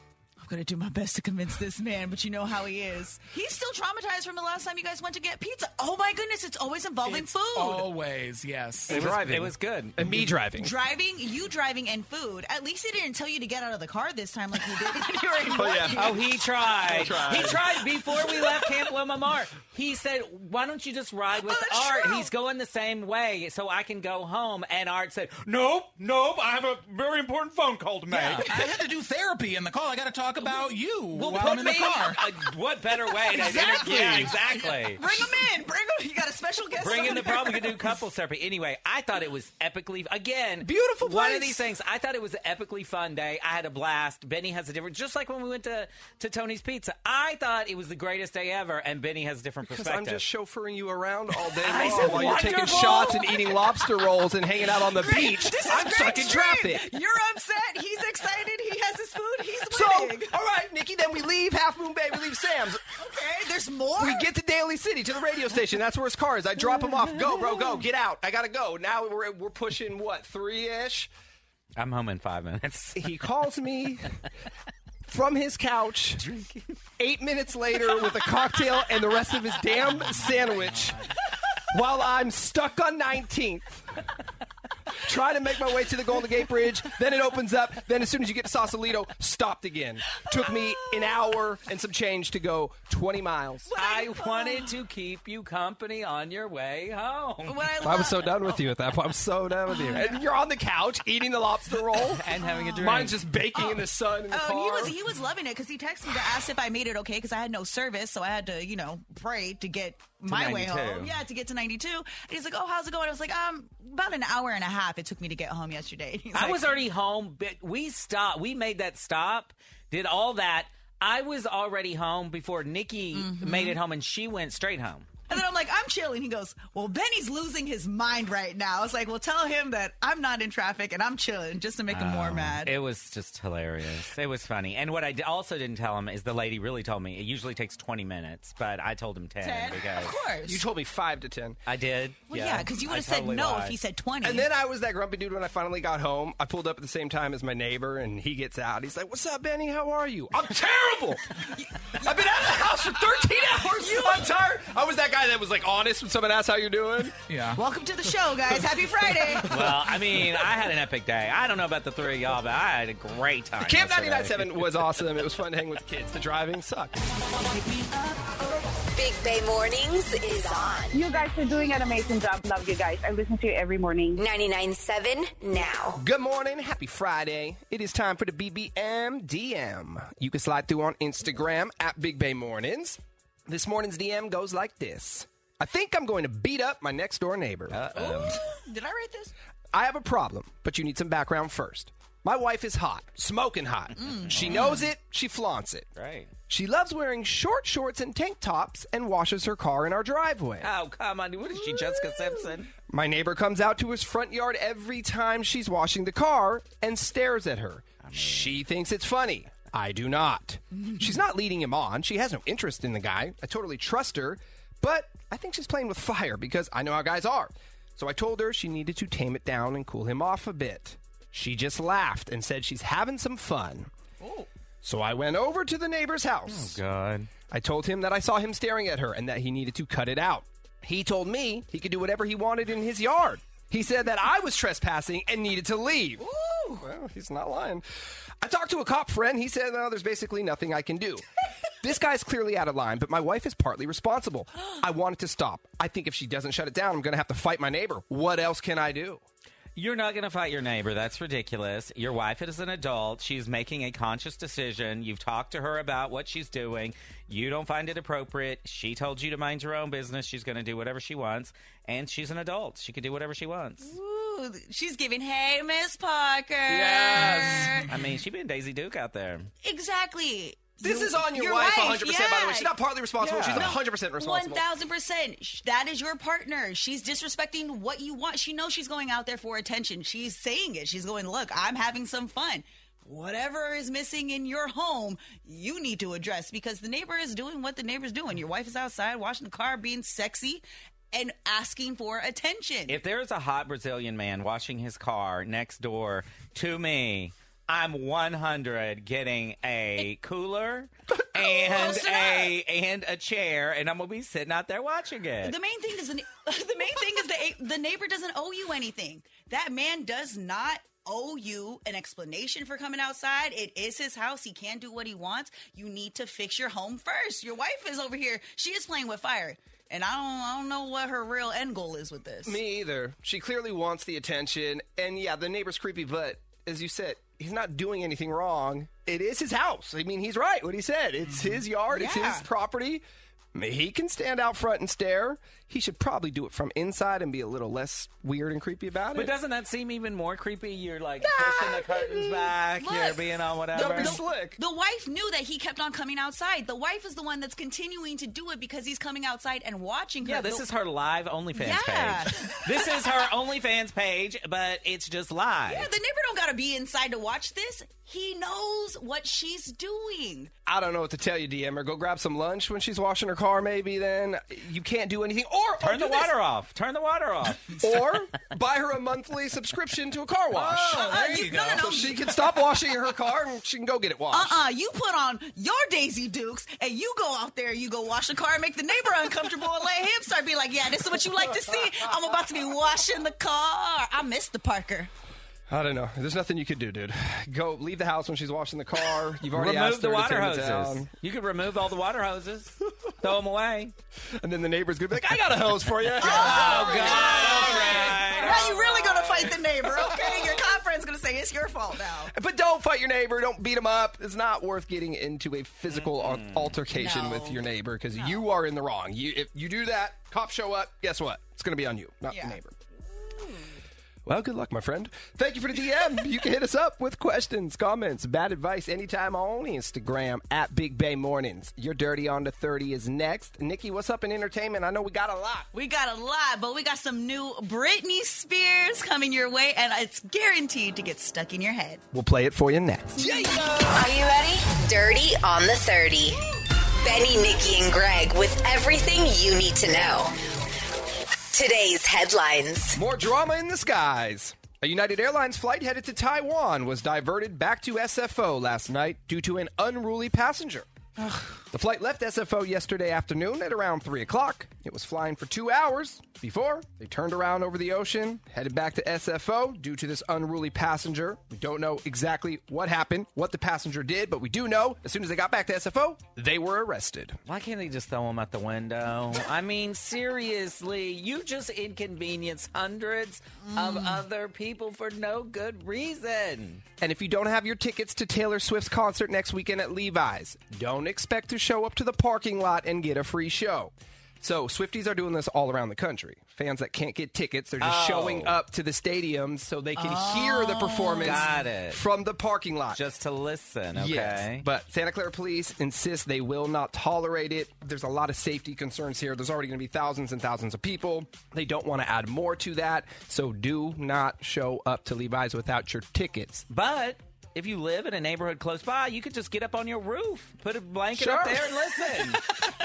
I'm gonna do my best to convince this man, but you know how he is. He's still traumatized from the last time you guys went to get pizza. Oh my goodness, it's always involving It's food. Always, yes. It was, driving. It was good. Oh, And me driving. Driving, you driving, and food. At least he didn't tell you to get out of the car this time, like he did when you were in Oh, yeah. Oh, he tried. tried. He tried before we left Camp Loma Mar. He said, "Why don't you just ride with Oh, that's Art? true. He's going the same way, so I can go home." And Art said, "Nope, nope. I have a very important phone call to make." I had to do therapy in the call. I got to talk about you Well, while put I'm in the me- car. uh, what better way? to Exactly. Yeah, exactly. Bring him in. Bring him. You got a special guest. Bring in on the there. problem. We could do couple therapy. Anyway, I thought it was epically again Beautiful One of place. these things. I thought it was an epically fun day. I had a blast. Benny has a different. Just like when we went to to Tony's Pizza, I thought it was the greatest day ever, and Benny has a different Because perspective. I'm just chauffeuring you around all day I long said while you're taking wonderful. shots and eating lobster rolls and hanging out on the Greg, beach. This is I'm Greg's stuck in dream. traffic. You're upset. He's excited. He has his food. He's So, winning. all right, Nikki, then we leave Half Moon Bay, we leave Sam's. okay, there's more. We get to Daly City, to the radio station. That's where his car is. I drop him off. Go, bro, go. Get out. I got to go. Now we're, we're pushing, what, three ish? I'm home in five minutes. He calls me from his couch eight minutes later with a cocktail and the rest of his damn sandwich while I'm stuck on 19th. Trying to make my way to the Golden Gate Bridge. Then it opens up. Then, as soon as you get to Sausalito, stopped again. Took me an hour and some change to go 20 miles. I wanted to keep you company on your way home What I I love, was so done with you at that point. I'm so done with you. And you're on the couch eating the lobster roll. and having a drink. Mine's just baking in the sun in the oh, car. he was he was loving it because he texted me to ask if I made it okay because I had no service, so I had to you know pray to get my way 92. home. Yeah, to get to 92. And he's like, "Oh, how's it going?" I was like, "Um, about an hour and a half it took me to get home yesterday." He's I like, was already home. But we stopped. We made that stop. Did all that. I was already home before Nikki made it home, and she went straight home. And then I'm like, I'm chilling. He goes, Well, Benny's losing his mind right now. I was like, Well, tell him that I'm not in traffic and I'm chilling just to make him more mad. It was just hilarious. It was funny. And what I d- also didn't tell him is the lady really told me it usually takes 20 minutes, but I told him 10, Ted, because of course. You told me five to ten. I did. well, yeah, because you I would have said totally no lied. if he said 20. And then I was that grumpy dude when I finally got home. I pulled up at the same time as my neighbor, and he gets out. He's like, "What's up, Benny? How are you? I'm terrible. I've been out of the house for 13 hours. I'm tired. I was that guy that was like honest when someone asked how you're doing. yeah. Welcome to the show, guys. Happy Friday. Well, I mean, I had an epic day. I don't know about the three of y'all, but I had a great time. Camp yesterday. 99.7 was awesome. It was fun to hang with the kids. The driving sucked. Big Bay Mornings is on You guys are doing an amazing job. Love you guys. I listen to you every morning. 99.7 now. Good morning. Happy Friday. It is time for the BBM DM. You can slide through on Instagram at Big Bay Mornings. This morning's DM goes like this I think I'm going to beat up my next door neighbor. Did I write this? I have a problem, but you need some background first. My wife is hot, smoking hot. She knows it, she flaunts it. Right. She loves wearing short shorts and tank tops and washes her car in our driveway. Oh, come on. What is she, Jessica Simpson? My neighbor comes out to his front yard every time she's washing the car and stares at her. She thinks it's funny. I do not. she's not leading him on. She has no interest in the guy. I totally trust her, but I think she's playing with fire because I know how guys are. So I told her she needed to tame it down and cool him off a bit. She just laughed and said she's having some fun. So I went over to the neighbor's house. God. I told him that I saw him staring at her and that he needed to cut it out. He told me he could do whatever he wanted in his yard. He said that I was trespassing and needed to leave. Well, he's not lying. I talked to a cop friend. He said, no, there's basically nothing I can do. this guy's clearly out of line, but my wife is partly responsible. I want it to stop. I think if she doesn't shut it down, I'm going to have to fight my neighbor. What else can I do? You're not going to fight your neighbor. That's ridiculous. Your wife is an adult. She's making a conscious decision. You've talked to her about what she's doing. You don't find it appropriate. She told you to mind your own business. She's going to do whatever she wants. And she's an adult. She can do whatever she wants. Ooh, she's giving, hey, Miss Parker. Yes. I mean, she been Daisy Duke out there. Exactly. This You- is on your, wife, 100%, by the way. yeah. She's not partly responsible. Yeah. She's No. 100% One responsible. thousand percent. Sh- That is your partner. She's disrespecting what you want. She knows she's going out there for attention. She's saying it. She's going, look, I'm having some fun. Whatever is missing in your home, you need to address because the neighbor is doing what the neighbor's doing. Your wife is outside washing the car, being sexy, and asking for attention. If there is a hot Brazilian man washing his car next door to me, I'm 100 getting a cooler and a and a chair, and I'm gonna be sitting out there watching it. The main thing is the, the main thing is the the neighbor doesn't owe you anything. That man does not owe you an explanation for coming outside. It is his house. He can do what he wants. You need to fix your home first. Your wife is over here. She is playing with fire. And I don't I don't know what her real end goal is with this. Me either. She clearly wants the attention. And yeah, the neighbor's creepy, but as you said, he's not doing anything wrong. It is his house. I mean, he's right what he said. It's Mm-hmm. his yard, it's Yeah. his property. I mean, He can stand out front and stare. He should probably do it from inside and be a little less weird and creepy about but it. doesn't that seem even more creepy? You're like pushing the curtains back. you're Look. being on whatever. Don't be slick. The wife knew that he kept on coming outside. The wife is the one that's continuing to do it because he's coming outside and watching her. Yeah, this The- is her live OnlyFans Yeah. page. This is her OnlyFans page, but it's just live. Yeah, the neighbor don't gotta be inside to watch this. He knows what she's doing. I don't know what to tell you, DM, or go grab some lunch when she's washing her car, maybe then. You can't do anything. Or Turn the water off. Turn the water off. Or buy her a monthly subscription to a car wash. Oh, there you go. no, no, So she can stop washing her car and she can go get it washed. Uh-uh, you put on your Daisy Dukes and you go out there, you go wash the car and make the neighbor uncomfortable and let him start being like, yeah, this is what you like to see. I'm about to be washing the car. I miss the Parker. I don't know. There's nothing you could do, dude. Go leave the house when she's washing the car. You've already remove asked her the to water turn it hoses. down. You could remove all the water hoses, throw them away. and then the neighbor's gonna be like, "I got a hose for you." Oh God! All right. Now you really gonna fight the neighbor, okay? Your conference gonna say it's your fault now. but don't fight your neighbor. Don't beat him up. It's not worth getting into a physical al- altercation No. with your neighbor because you are in the wrong. You, if you do that, cops show up. Guess what? It's gonna be on you, not Yeah. Mm. the neighbor. Well, good luck, my friend. Thank you for the DM. you can hit us up with questions, comments, bad advice anytime on Instagram at Big Bay Mornings. Your dirty on the thirty is next. Nikki, what's up in entertainment? I know we got a lot. We got a lot, but we got some new Britney Spears coming your way, and it's guaranteed to get stuck in your head. We'll play it for you next. Are you ready? Dirty on the 30. Benny, Nikki, and Greg with everything you need to know. Today's headlines. More drama in the skies. A United Airlines flight headed to Taiwan was diverted back to SFO last night due to an unruly passenger. The flight left SFO yesterday afternoon at around 3 o'clock. It was flying for two hours before they turned around over the ocean, headed back to SFO due to this unruly passenger. We don't know exactly what happened, what the passenger did, but we do know as soon as they got back to SFO, they were arrested. Why can't they just throw them out the window? I mean, seriously, you just inconvenience hundreds of other people for no good reason. And if you don't have your tickets to Taylor Swift's concert next weekend at Levi's, don't expect to show up to the parking lot and get a free show. So, Swifties are doing this all around the country. Fans that can't get tickets, they're just Oh. showing up to the stadiums so they can hear the performance Got it. from the parking lot. Just to listen, okay? Yes, but Santa Clara police insist they will not tolerate it. There's a lot of safety concerns here. There's already going to be thousands and thousands of people. They don't want to add more to that. So do not show up to Levi's without your tickets. But if you live in a neighborhood close by, you could just get up on your roof, put a blanket up Sure. there, and listen.